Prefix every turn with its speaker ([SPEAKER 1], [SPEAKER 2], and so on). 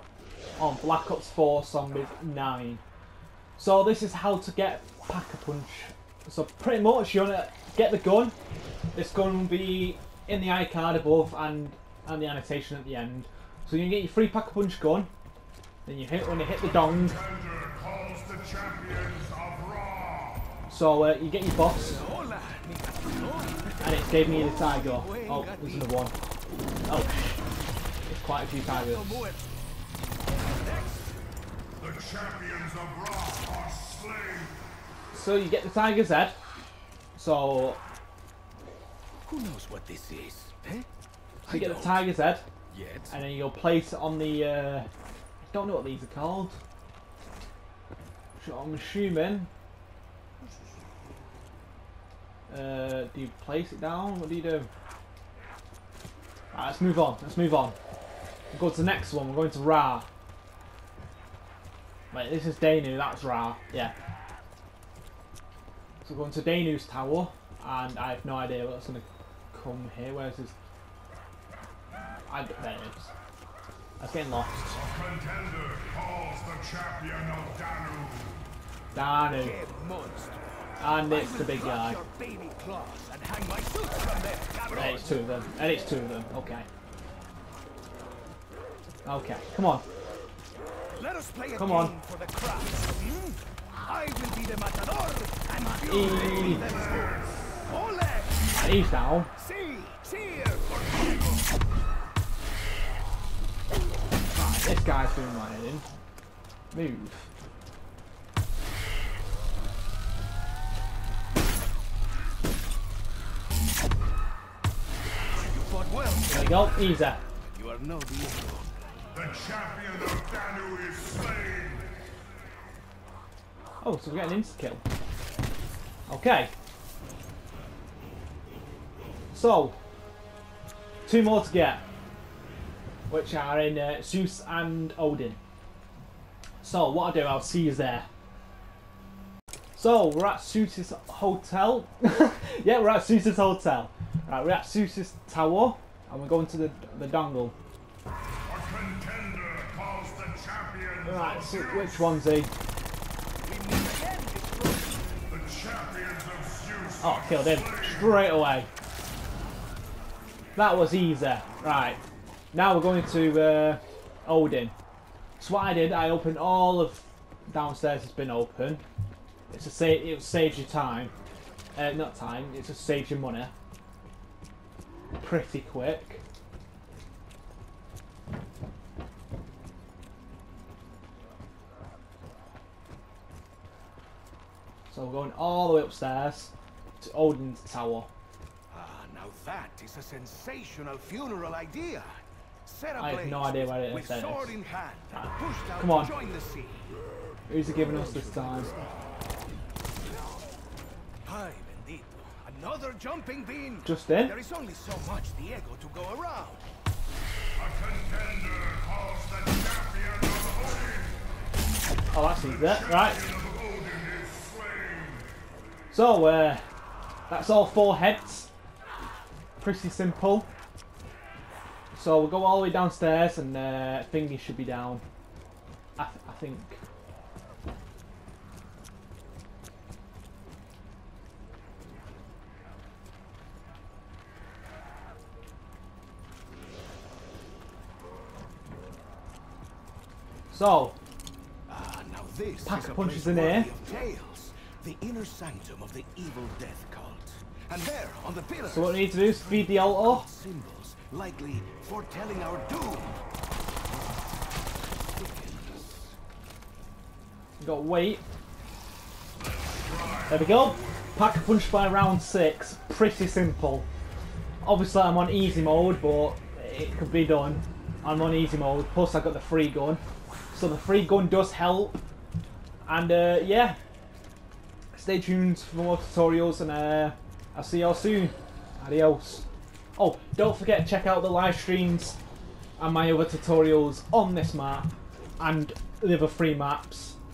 [SPEAKER 1] on Black Ops 4 Zombies 9. So this is how to get Pack-a-Punch. So pretty much you want to get the gun. This gun will be in the iCard above and, and the annotation at the end. So you can get your free Pack-a-Punch gun. Then you hit when you hit the dong. So uh, you get your boss. And it gave me the tiger. Oh, there's another one. Oh, it's quite a few tigers.
[SPEAKER 2] The champions of Ra are slain.
[SPEAKER 1] So you get the tiger's head. So,
[SPEAKER 3] Who knows what this is? Eh?
[SPEAKER 1] so you get the tiger's head,
[SPEAKER 3] Yet.
[SPEAKER 1] and then you'll place it on the. Uh, I don't know what these are called. So I'm assuming. Uh, do you place it down? What do you do? Right, let's move on. Let's move on. We'll go to the next one. We're going to Ra. Wait, this is Danu. That's Ra. Yeah. So we're going to Danu's tower, and I have no idea what's going to come here. Where's this? I there it is. I was getting lost.
[SPEAKER 2] A contender calls the champion of Danu.
[SPEAKER 1] Danu,
[SPEAKER 3] monster.
[SPEAKER 1] And it's the big guy.
[SPEAKER 3] Your baby claws and hang my suits from there.
[SPEAKER 1] And
[SPEAKER 3] Cabron.
[SPEAKER 1] it's two of them. And it's two of them. Okay. Okay, come on.
[SPEAKER 3] Let us play
[SPEAKER 1] Come on.
[SPEAKER 3] for the. Hmm? I will be the matador and you will be the
[SPEAKER 1] He's down.
[SPEAKER 3] See! For
[SPEAKER 1] This guy's doing my head in. Move. There we go. Easy.
[SPEAKER 3] You are no Diego.
[SPEAKER 2] The champion of Danu is slain.
[SPEAKER 1] Oh, so we're getting insta kill. Okay. So, two more to get, which are in uh, Zeus and Odin. So, what I'll do, I'll see you there. So, we're at Zeus's hotel. yeah, we're at Zeus's hotel. Right, we're at Zeus's tower, and we're going to the, the dongle. Right, so which one's he? Oh, killed him straight away. That was easy. Right. Now we're going to uh, Odin. So what I did, I opened all of downstairs. Has been open. It's a sa It saves you time. Uh, not time. It just saves you money. Pretty quick. So we're going all the way upstairs to Odin's tower.
[SPEAKER 3] Ah, now that is a sensational funeral idea. Set
[SPEAKER 1] I have no idea what it is,
[SPEAKER 3] sword in hand, out
[SPEAKER 1] Come on.
[SPEAKER 3] to join the sea.
[SPEAKER 1] Who's he giving us this time?
[SPEAKER 3] Another jumping bean.
[SPEAKER 1] Just then.
[SPEAKER 3] There is only so much Diego to go around.
[SPEAKER 2] A contender calls the champion of Odin.
[SPEAKER 1] Oh, that's easy. Right.
[SPEAKER 2] Champion of Odin is slain.
[SPEAKER 1] So, uh, that's all four heads. Pretty simple. So we'll go all the way downstairs and uh, thingy should be down. I, th- I think. So,
[SPEAKER 3] Ah, now this
[SPEAKER 1] Pack punches in here.
[SPEAKER 3] tales. The inner sanctum of the evil death cult. And there, on the pillar,
[SPEAKER 1] so what we need to do is feed the altar.
[SPEAKER 3] symbols likely foretelling our doom.
[SPEAKER 1] Got weight. There we go. Pack a punch by round six. Pretty simple. Obviously, I'm on easy mode, but it could be done. I'm on easy mode. Plus, I got the free gun, so the free gun does help. And uh, yeah, stay tuned for more tutorials, and uh, I'll see y'all soon. Adios. Oh, don't forget to check out the live streams and my other tutorials on this map and the other free maps.